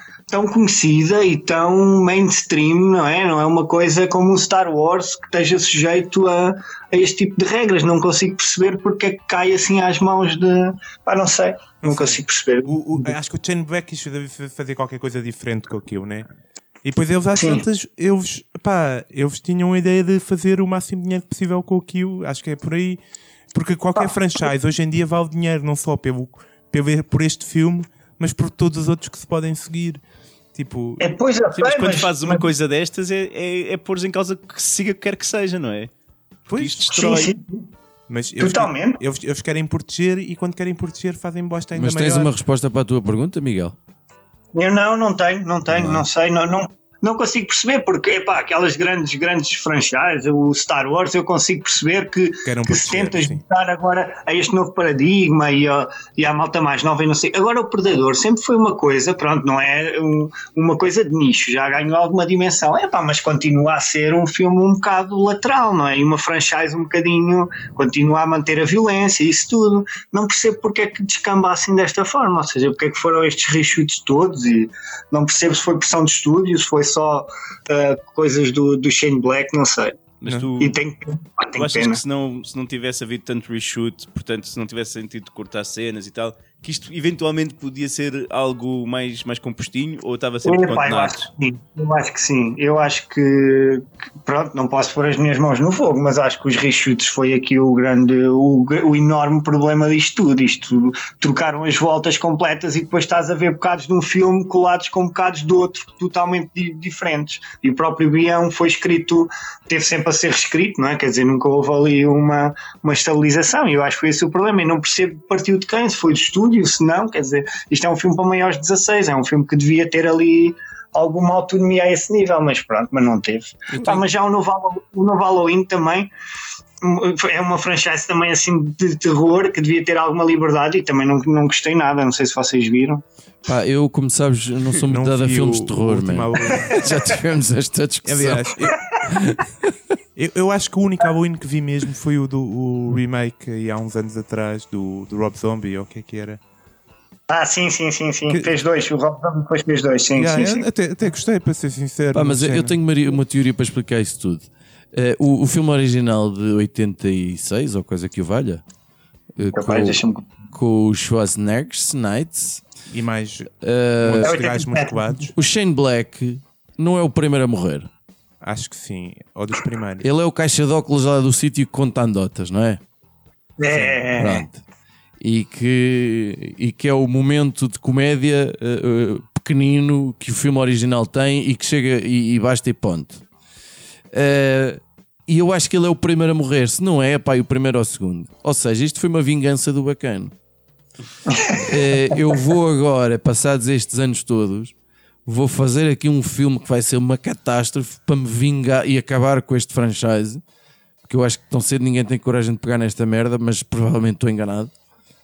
tão conhecida e tão mainstream, não é? Não é uma coisa como o Star Wars que esteja sujeito a, a este tipo de regras, não consigo perceber porque é que cai assim às mãos de. Pá, não sei, não, consigo perceber. O- o- acho que o Shane Black deve fazer qualquer coisa diferente com aquilo, né? E depois eles às tantas, eles, pá, eles tinham a ideia de fazer o máximo de dinheiro possível com aquilo, acho que é por aí. Porque qualquer franchise hoje em dia vale dinheiro, não só pelo, pelo, por este filme, mas por todos os outros que se podem seguir. Tipo, É, pois, eu Sim, mas sei, quando mas- fazes uma coisa destas é, é, é pôr em causa que se siga o que quer que seja, não é? Porque Pois. isto Sim, destrói. sim. mas eles, Totalmente. Eles, eles querem proteger e quando querem proteger fazem bosta ainda Mas tens maior. uma resposta para a tua pergunta, Miguel? Eu não, não tenho, não é? tenho, não sei, não, não, não consigo perceber porque, epá, aquelas grandes, grandes franchises, o Star Wars, eu consigo perceber que, Querem que se proteger, tenta sim. juntar agora a este novo paradigma e, a, e à malta mais nova e não sei. Agora o Predador sempre foi uma coisa, pronto, não é um- uma coisa de nicho, já ganhou alguma dimensão, epá, mas continua a ser um filme um bocado lateral, não é? E uma franchise um bocadinho, continua a manter a violência, isso tudo. Não percebo porque é que descamba assim desta forma, ou seja, porque é que foram estes reshoots todos e não percebo se foi pressão de estúdio, se foi só ah, coisas do, do Shane Black, não sei. Mas Não. tu, E tem, ah, tu tem achas pena. que se não, se não tivesse havido tanto reshoot, portanto, se não tivesse sentido cortar cenas e tal, que isto eventualmente podia ser algo mais, mais compostinho ou estava sempre Epá, eu, condenado? acho que sim, eu acho que sim. Eu acho que, que, pronto, não posso pôr as minhas mãos no fogo, mas acho que os reshoots foi aqui o grande, o, gr- o enorme problema disto tudo. Isto trocaram as voltas completas e depois estás a ver bocados de um filme colados com bocados do outro totalmente di- diferentes. E o próprio guião foi escrito, teve sempre a ser reescrito, não é? Quer dizer, nunca houve ali uma, uma estabilização e eu acho que foi esse é o problema. E não percebo que partiu de quem, se foi do estúdio, se não, quer dizer, isto é um filme para maiores de 16, é um filme que devia ter ali alguma autonomia a esse nível, mas pronto, mas não teve. Pá, mas já o novo Hallo- o novo Halloween também hum, é uma franchise também assim de terror que devia ter alguma liberdade e também não, não gostei nada, não sei se vocês viram. Pá, eu, como sabes, eu não sou muito Não dado a vi filmes o- de o terror, né? último mano. Halloween. Já tivemos esta discussão. Aliás, eu, eu, eu acho que o único Halloween que vi mesmo foi o do o remake aí há uns anos atrás do, do Rob Zombie, ou o que é que era. Ah, sim, sim, sim, sim. Que- Fez dois, o Rob Zombie depois fez dois, sim, Yeah, sim, eu sim. Até, até gostei, para ser sincero. Pá, mas na eu, eu cena. tenho uma, uma teoria para explicar isso tudo. Eh, o, o filme original de 86, ou coisa que o valha, eh, Rapaz, com, deixa-me- com o Schwarzenegger, Knights, E mais Eh, É muitos gajos musculados. o Shane Black não é o primeiro a morrer. Acho que sim. Ou dos primeiros. Ele é o caixa de óculos lá do sítio que conta anedotas, não é? É, é, é. Pronto. E que, e que é o momento de comédia eh, eh, pequenino que o filme original tem e que chega e, e basta e ponto. Eh, e eu acho que ele é o primeiro a morrer, se não é, pá, e o primeiro ao segundo. Ou seja, isto foi uma vingança do bacano. Eh, eu vou agora, passados estes anos todos, vou fazer aqui um filme que vai ser uma catástrofe para me vingar e acabar com este franchise. Porque eu acho que tão cedo ninguém tem coragem de pegar nesta merda, mas provavelmente estou enganado.